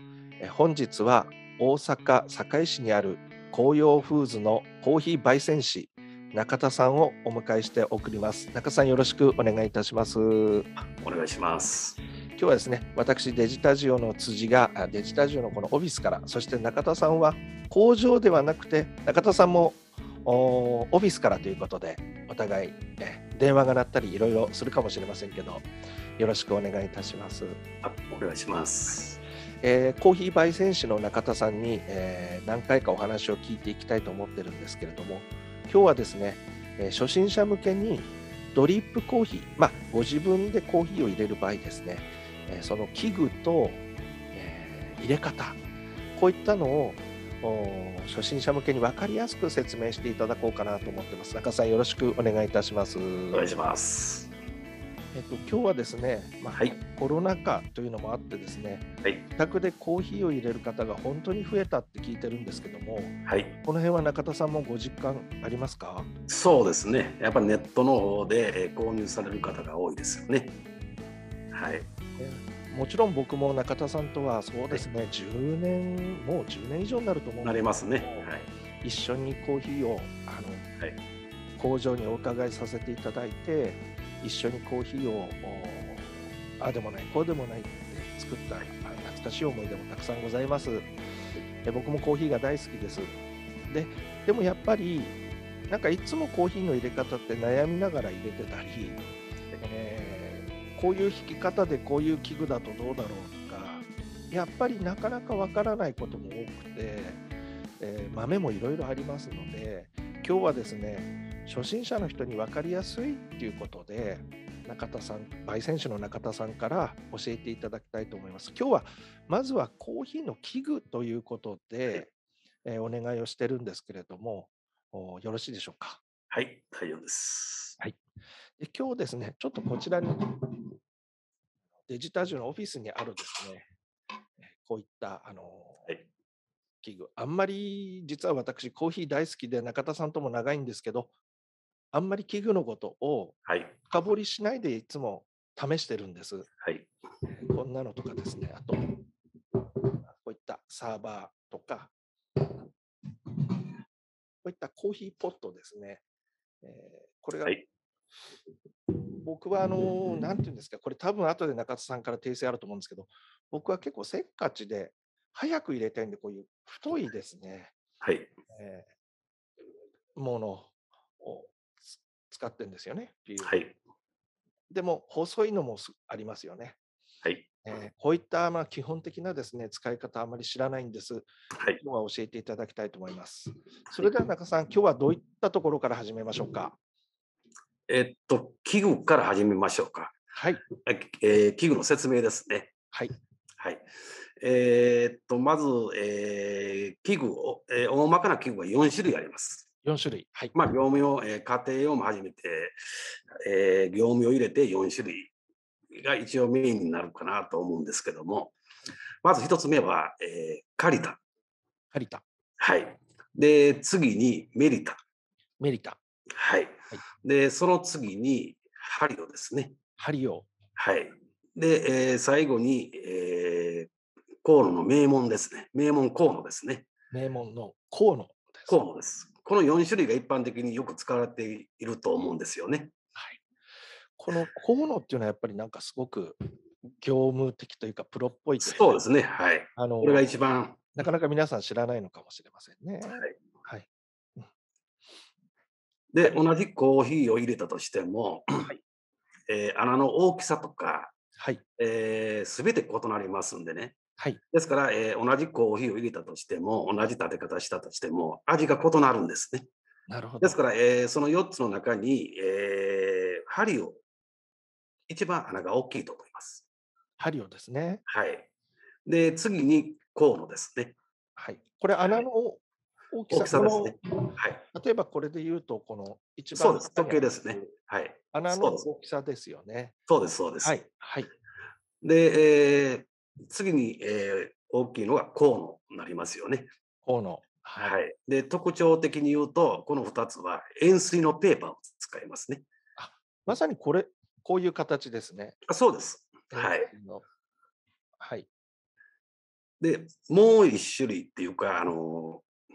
え本日は大阪堺市にある紅葉フーズのコーヒー焙煎師、中田さんをお迎えして送ります。中田さん、よろしくお願いいたします。お願いします。今日はですね、私、デジタジオの辻があデジタジオのこのオフィスから、そして中田さんは工場ではなくて、中田さんもおオフィスからということで、お互い、ね、電話が鳴ったり、いろいろするかもしれませんけど、よろしくお願いいたします。あお願いします。えーコーヒー焙煎師の中田さんに、えー何回かお話を聞いていきたいと思ってるんですけれども今日はですね、えー初心者向けにドリップコーヒー、まあ、ご自分でコーヒーを入れる場合ですね、えーその器具と、えー入れ方こういったのをおー初心者向けに分かりやすく説明していただこうかなと思ってます中田さんよろしくお願いいたします。お願いします。えっと、今日はですね、まあはいコロナ禍というのもあってですね、はい自宅でコーヒーを入れる方が本当に増えたって聞いてるんですけどもはい。この辺は中田さんもご実感ありますかそうですね。やっぱネットの方でえー購入される方が多いですよね。はい。もちろん僕も中田さんとはそうですね、10年もう10年以上になると思うんなでりすますね。一緒にコーヒーをあの、はい工場にお伺いさせていただいて一緒にコーヒーをおああでもないこうでもないって作ったあ懐かしい思い出もたくさんございますえ僕もコーヒーが大好きですででもやっぱりなんかいつもコーヒーの入れ方って悩みながら入れてたり、えーこういう弾き方でこういう器具だとどうだろうとかやっぱりなかなかわからないことも多くて、えー豆もいろいろありますので今日はですね初心者の人に分かりやすいっていうことで中田さん焙煎手の中田さんから教えていただきたいと思います今日はまずはコーヒーの器具ということで、えーお願いをしてるんですけれどもおよろしいでしょうかはい。はい。大丈夫です。で今日ですね、ちょっとこちらにデジタジオのオフィスにあるですね、えーこういった、あのーはい器具、あんまり実は私、コーヒー大好きで、中田さんとも長いんですけど、あんまり器具のことをはい。深掘りしないでいつも試してるんです。はい。こんなのとかですね、あと、こういったサーバーとか、こういったコーヒーポットですね。えーこれが、はい僕はあのー、なんていうんですか、これ多分後で中津さんから訂正あると思うんですけど、僕は結構せっかちで、早く入れたいんで、こういう太いですね、はい。えーものをつ使ってるんですよね。っていうはい。でも、細いのもすありますよね。はい。えーこういったまあ基本的なですね使い方あまり知らないんです。はい。今日は教えていただきたいと思います。それでは中さん、今日はどういったところから始めましょうか。えっと、器具から始めましょうか。はい。あえー器具の説明ですね。はい。はい。えーっと、まず、えー器具を、えー大まかな器具が4種類あります。 4種類。はい。まあ、業務用、えー家庭用も初めて、えー業務用入れて4種類が一応メインになるかなと思うんですけども、まず一つ目は、えーカリタ。カリタ、はい。で、次にメリタ。メリタ、はい。で、その次にハリオですね。ハリオ、はい。で、えー最後に、えー、河野の名門ですね。名門河野ですね。名門の河野です。河野です。この4種類が一般的によく使われていると思うんですよね。はい。この河野っていうのはやっぱりなんかすごく業務的というかプロっぽいといそううでかすね。はい。あのこれが一番。なかなか皆さん知らないのかもしれませんね。はいはい。で、同じコーヒーを入れたとしても、えー穴の大きさとか、はい。えー、全て異なりますんでね。はい。ですから、えー同じコーヒーを入れたとしても、同じ立て方したとしても、味が異なるんですね。なるほど。ですから、えーその4つの中に、えー針を一番穴が大きいと思います。ハリオですね。はい。で、次に河野ですね。はい。これ穴の大きさ大きさですこのね。はい。例えばこれで言うと、この一番そうです。下にあ時計るですね。はい。穴のそうです大きさですよね。そうです、そうです。はい。はい。で、えー次に、えー大きいのが河野になりますよね。この。。はいい。で、特徴的に言うと、この2つは塩水のペーパーを使いますね。まさにこれ、こういう形ですね。あそうです。はいえー。あのはい。で、もう一種類っていうか、あの、